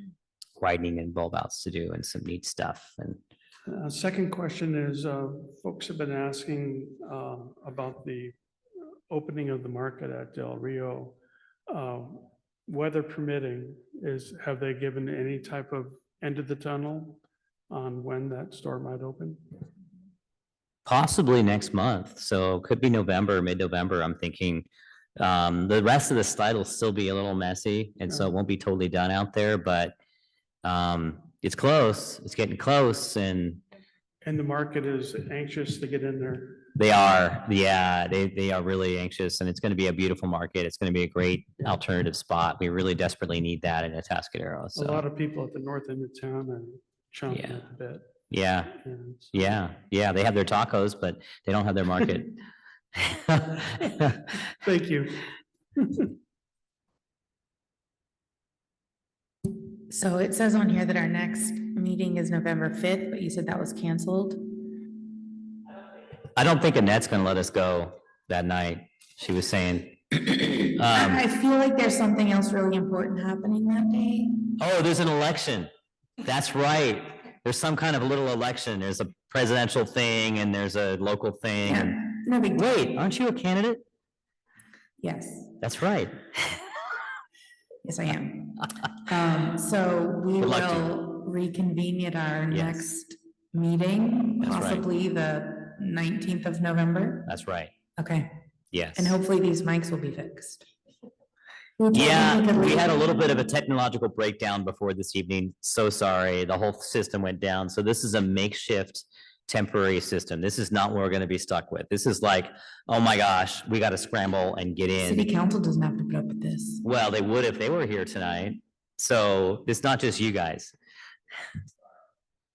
widening and bulb outs to do and some neat stuff and Uh, Second question is, uh, folks have been asking um, about the opening of the market at Del Rio. Um, Weather permitting is, have they given any type of end of the tunnel on when that store might open? possibly next month. So could be November, mid-November, I'm thinking. Um, the rest of the slide will still be a little messy and Mm. so it won't be totally done out there, but um, it's close, it's getting close and And the market is anxious to get in there. They are, yeah, they, they are really anxious and it's going to be a beautiful market. It's going to be a great alternative spot. We really desperately need that in Atascadero. A lot So, of people at the north end of town are chomping Yeah. at the bit. yeah, and so- yeah, yeah. They have their tacos, but they don't have their market. Thank you. So it says on here that our next meeting is November fifth, but you said that was canceled. I don't think Annette's going to let us go that night. She was saying. I I Um, feel like there's something else really important happening that day. oh, there's an election. That's right. There's some kind of little election. There's a presidential thing and there's a local thing. Yeah, and- no big, deal. Wait, aren't you a candidate? yes, That's right. yes, I am. Um, so we Good luck to you. will reconvene at our Yes. next meeting, That's right. possibly the nineteenth of November. That's right. Okay, Yes. and hopefully these mics will be fixed. Yeah, we had a little bit of a technological breakdown before this evening. So sorry. The whole system went down. So this is a makeshift temporary system. This is not what we're going to be stuck with. This is like, oh my gosh, we got to scramble and get City in. council doesn't have to put up with this. Well, they would if they were here tonight. So it's not just you guys.